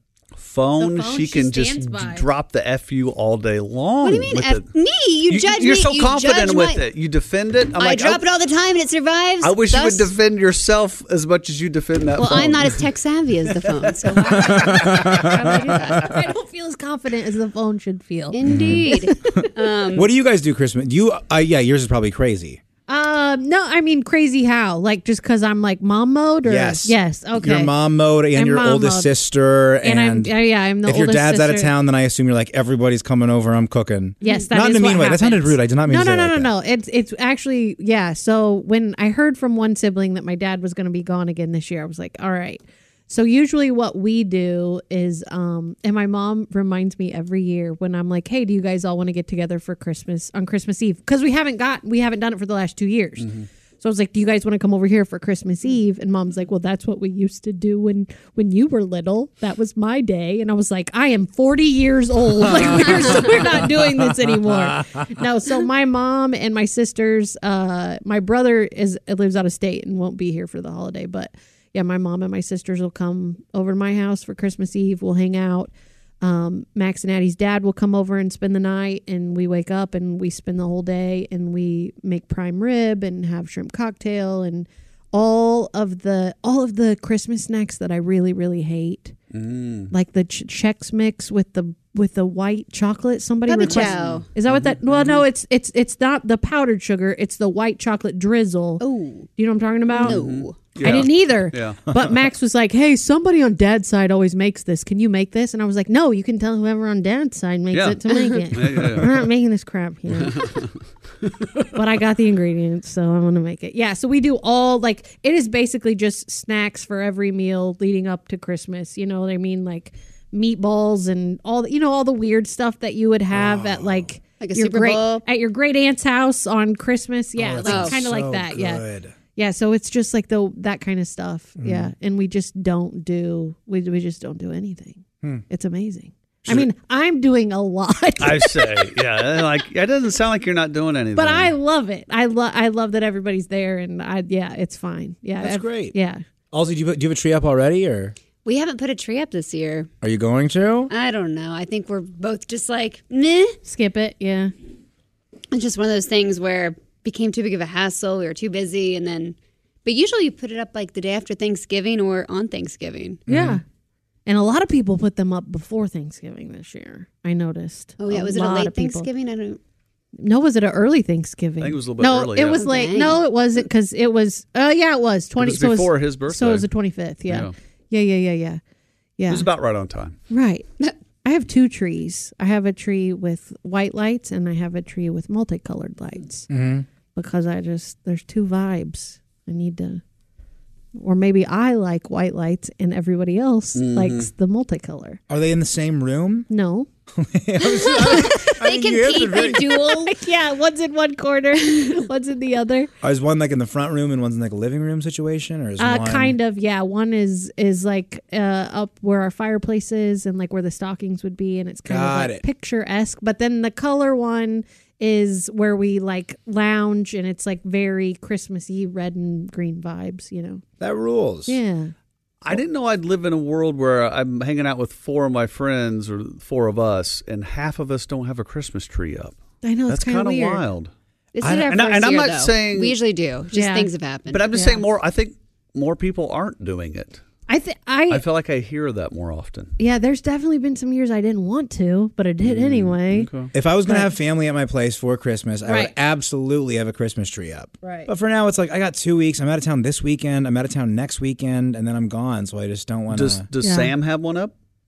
Phone, The phone she she can stands just by. drop the fu all day long. What do you mean? with F- it. me? You, judge You're me. so you confident judge with my- it. You defend it. I'm i like, drop oh, I, it all the time and it survives. I wish you would Thus- defend yourself as much as you defend that. Well, phone. I'm not as tech savvy as the phone, so why I don't feel as confident as the phone should feel. Indeed. um, What do you guys do Christmas? You, uh, yeah, yours is probably crazy. Um, no, I mean crazy how? Like just because I'm like mom mode, or Yes. yes, okay. Your mom mode and I'm your mom oldest mode. sister. And, And I'm- uh, yeah, I'm the If your oldest dad's out of sister. town, then I assume you're like, everybody's coming over, I'm cooking. Yes, that Not is in a mean what way. That sounded happens. rude. I did not mean no, to no, say it no, like that. no, no. It's it's actually yeah. So when I heard from one sibling that my dad was going to be gone again this year, I was like, all right. So usually what we do is, um, and my mom reminds me every year when I'm like, hey, do you guys all want to get together for Christmas on Christmas Eve? Because we haven't got we haven't done it for the last two years. So I was like, "Do you guys want to come over here for Christmas Eve?" And Mom's like, "Well, that's what we used to do when when you were little. That was my day." And I was like, "I am 40 years old. Like we're, so we're not doing this anymore." No, so my mom and my sisters, uh, my brother is lives out of state and won't be here for the holiday, but yeah, my mom and my sisters will come over to my house for Christmas Eve. We'll hang out. Um, Max and Addie's dad will come over and spend the night, and we wake up and we spend the whole day and we make prime rib and have shrimp cocktail and all of the all of the Christmas snacks that I really really hate, like the ch- Chex Mix with the with the white chocolate. Somebody Bubby requested- Chow. Is that what that? Well, no, it's it's it's not the powdered sugar. It's the white chocolate drizzle. Oh, you know what I'm talking about? No. I Yeah. didn't either. Yeah. but Max was like, "Hey, somebody on Dad's side always makes this. Can you make this?" And I was like, "No, you can tell whoever on Dad's side makes Yeah. it to make it. Yeah, yeah, yeah. We're not making this crap here." but I got the ingredients, so I'm gonna make it. Yeah. So we do all like it is basically just snacks for every meal leading up to Christmas. You know what I mean? Like meatballs and all you know all the weird stuff that you would have Oh. at like. Like a your Super great, Bowl? at your great aunt's house on Christmas, Oh, yeah, that like sounds kind of Oh, so like that, yeah, good. yeah, so it's just like the that kind of stuff. Mhm. Yeah, and we just don't do we we just don't do anything. Hmm. It's amazing. I mean, I'm doing a lot, I say, yeah. Like it doesn't sound like you're not doing anything. but I love it. I love I love that everybody's there, and I yeah, it's fine. Yeah, That's ev- great. Yeah, Also, do you, do you have a tree up already, or we haven't put a tree up this year. are you going to? I don't know. I think we're both just like, meh. Skip it. Yeah. It's just one of those things where it became too big of a hassle. We were too busy. And then, but usually you put it up like the day after Thanksgiving or on Thanksgiving. yeah. And a lot of people put them up before Thanksgiving this year. I noticed. Oh, yeah. A was it a lot late of people. Thanksgiving? I don't No, was it an early Thanksgiving? I think it was a little bit no, early, it yeah. was Oh, late. dang. No, it wasn't because it was. Uh, yeah, it was twenty. was so before it his So it birthday. was the twenty fifth. Yeah. Yeah. yeah, yeah, yeah, yeah, yeah. It was about right on time. Right. I have two trees. I have a tree with white lights and I have a tree with multicolored lights Mhm. because I just, there's two vibes. I need to, or maybe I like white lights and everybody else Mm-hmm. Mhm. likes the multicolor. Are they in the same room? No. They compete, they duel. yeah, one's in one corner, one's in the other. Or is one like in the front room and one's in like a living room situation, or is Uh, one kind of, yeah. One is is like uh, up where our fireplace is and like where the stockings would be, and it's kind Got of like it. picturesque. But then the color one is where we like lounge, and it's like very Christmassy red and green vibes, you know. that rules? Yeah. I didn't know I'd live in a world where I'm hanging out with four of my friends or four of us, and half of us don't have a Christmas tree up. I know, That's it's kinda kinda weird. wild. This is I our don't- first and I- and I'm year, not though. saying- we usually do. Just Yeah. things have happened. But I'm just Yeah. saying more. I think more people aren't doing it. I think I, I feel like I hear that more often. yeah. There's definitely been some years I didn't want to, but I Mm, did anyway. If I was going Right. to have family at my place for Christmas, I Right. would absolutely have a Christmas tree up. Right. But for now, it's like I got two weeks. I'm out of town this weekend. I'm out of town next weekend, and then I'm gone. So I just don't want to. Does Does Sam have one up?